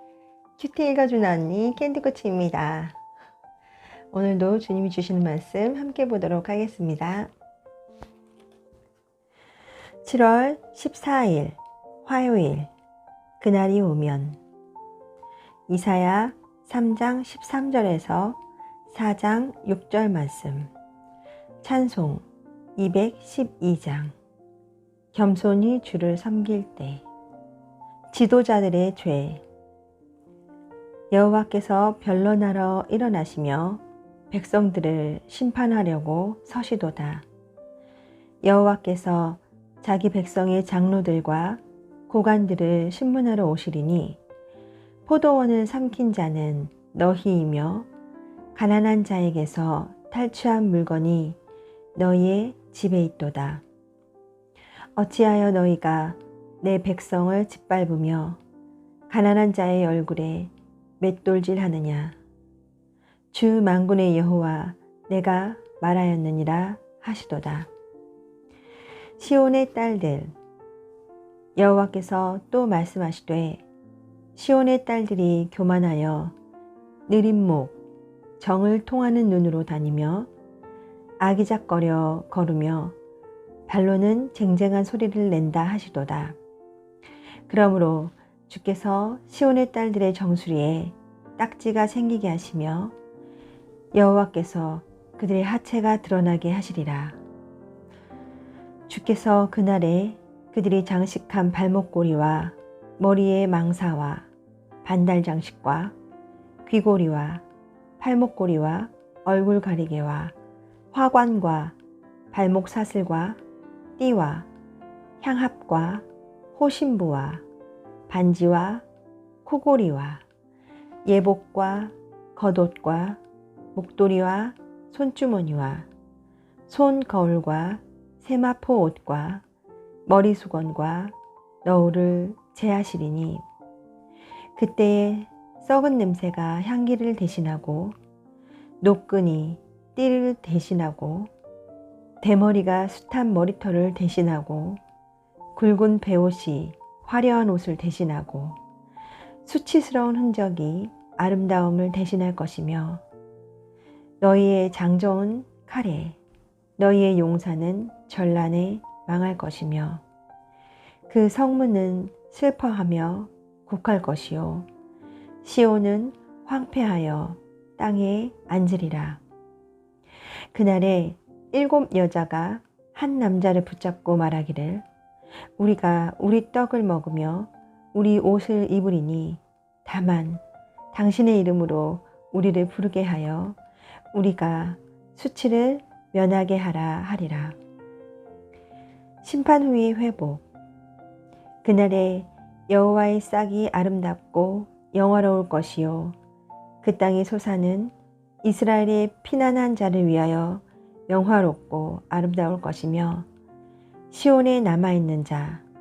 큐티 읽어주는 언니 캔디코치입니다. 오늘도 주님이 주시는 말씀 함께 보도록 하겠습니다. 7월 14일 화요일 그날이 오면. 이사야 3장 13절에서 4장 6절 말씀. 찬송 212장. 겸손히 주를 섬길 때 지도자들의 죄 여호와께서 변론하러 일어나시며 백성들을 심판하려고 서시도다. 여호와께서 자기 백성의 장로들과 고관들을 신문하러 오시리니 포도원을 삼킨 자는 너희이며 가난한 자에게서 탈취한 물건이 너희의 집에 있도다. 어찌하여 너희가 내 백성을 짓밟으며 가난한 자의 얼굴에 맷돌질 하느냐. 주 만군의 여호와 내가 말하였느니라 하시도다. 시온의 딸들 여호와께서 또 말씀하시되 시온의 딸들이 교만하여 느린 목 정을 통하는 눈으로 다니며 아기작거려 걸으며 발로는 쟁쟁한 소리를 낸다 하시도다. 그러므로 주께서 시온의 딸들의 정수리에 딱지가 생기게 하시며 여호와께서 그들의 하체가 드러나게 하시리라. 주께서 그날에 그들이 장식한 발목고리와 머리의 망사와 반달 장식과 귀고리와 팔목고리와 얼굴 가리개와 화관과 발목 사슬과 띠와 향합과 호신부와 반지와 코고리와 예복과 겉옷과 목도리와 손주머니와 손 거울과 세마포 옷과 머리 수건과 너울을 제하시리니 그때에 썩은 냄새가 향기를 대신하고 노끈이 띠를 대신하고 대머리가 숱한 머리털을 대신하고 굵은 배옷이 화려한 옷을 대신하고 수치스러운 흔적이 아름다움을 대신할 것이며 너희의 장정은 칼에 너희의 용사는 전란에 망할 것이며 그 성문은 슬퍼하며 곡할 것이요. 시온은 황폐하여 땅에 앉으리라. 그날에 일곱 여자가 한 남자를 붙잡고 말하기를 우리가 우리 떡을 먹으며 우리 옷을 입으리니 다만 당신의 이름으로 우리를 부르게 하여 우리가 수치를 면하게 하라 하리라. 심판 후의 회복 그날에 여호와의 싹이 아름답고 영화로울 것이요 그 땅의 소사는 이스라엘의 피난한 자를 위하여 영화롭고 아름다울 것이며 시온에 남아있는 자,